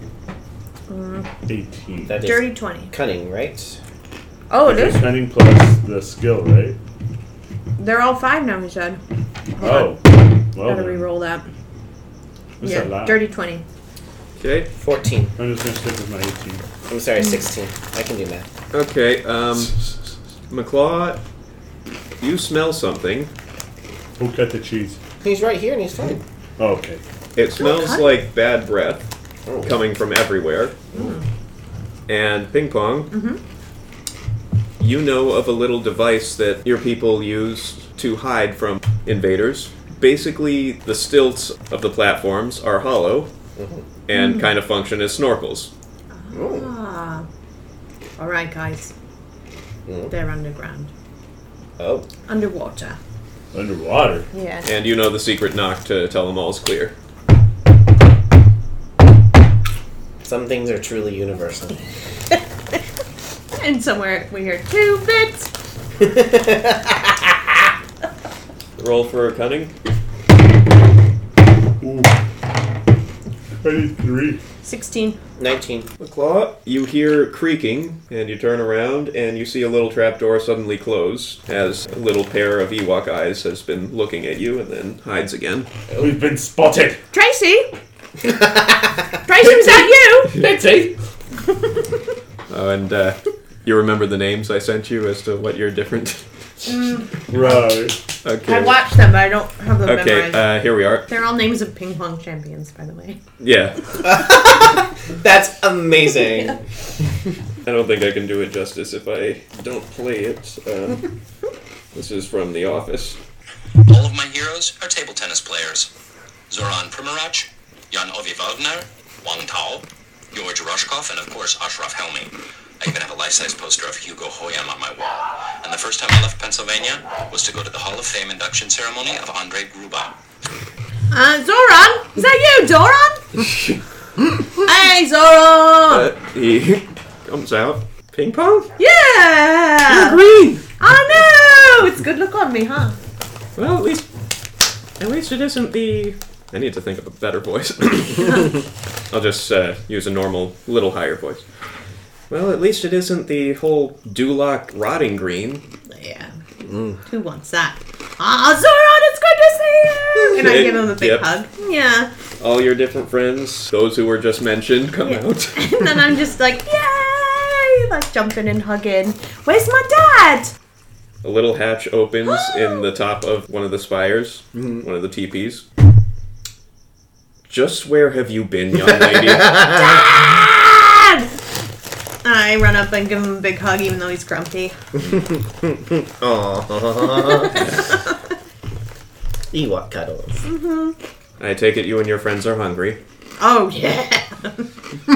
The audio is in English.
Eighteen. That is Dirty 20. cunning, right? Oh, it The is? cunning plus the skill, right? They're all five now, he said. Oh, well. Gotta then. re-roll that. That's a yeah, lot. dirty 20. Okay. Fourteen. I'm just gonna stick with my eighteen. I'm sorry, sixteen. I can do math. Okay. Um, McClaw, you smell something. Who cut the cheese? He's right here and he's fine. Oh, okay. It smells Okay. like bad breath coming from everywhere. And ping pong. You know of a little device that your people use to hide from invaders. Basically, the stilts of the platforms are hollow and kind of function as snorkels. Ah. Alright, guys. Mm. They're underground. Oh. Underwater. Underwater. Yeah. And you know the secret knock to tell them all's clear. Some things are truly universal. And somewhere we hear two bits. Roll for cunning. Ooh. I need three. 16. Nineteen. Claw, you hear creaking, and you turn around, and you see a little trapdoor suddenly close as a little pair of Ewok eyes has been looking at you and then hides again. We've been spotted. Tracy! Tracy, was that you? Oh, and uh, you remember the names I sent you as to what you're different? Right. Okay. I watched them, but I don't have them Okay, memorized. uh, here we are. They're all names of ping pong champions, by the way. Yeah, That's amazing. I don't think I can do it justice if I don't play it. Um, this is from The Office. All of my heroes are table tennis players. Zoran Primarach, Jan Ovi Wagner, Wang Tao, George Roshkov, and of course Ashraf Helmi. I even have a life-size poster of Hugo Hoyam on my wall. And the first time I left Pennsylvania was to go to the Hall of Fame induction ceremony of Andre Gruba. Uh, Zoran! Is that you, Zoran? hey, Zoran! But Uh, he comes out. Ping pong? Yeah! Oh, Green! I know! It's good luck on me, huh? Well, at least At least it isn't the. I need to think of a better voice. I'll just uh, use a normal, little higher voice. Well, at least it isn't the whole Duloc rotting green. Yeah. Mm. Who wants that? Ah, Zoran, it's good to see you! And I give him a big Yep. hug. Yeah. All your different friends, those who were just mentioned, come Yeah. out. And then I'm just like, yay! Like jumping and hugging. Where's my dad? A little hatch opens in the top of one of the spires, one of the teepees. Just where have you been, young lady? Dad! And I run up and give him a big hug, even though he's grumpy. Ewok cuddles. I take it you and your friends are hungry. Oh, yeah.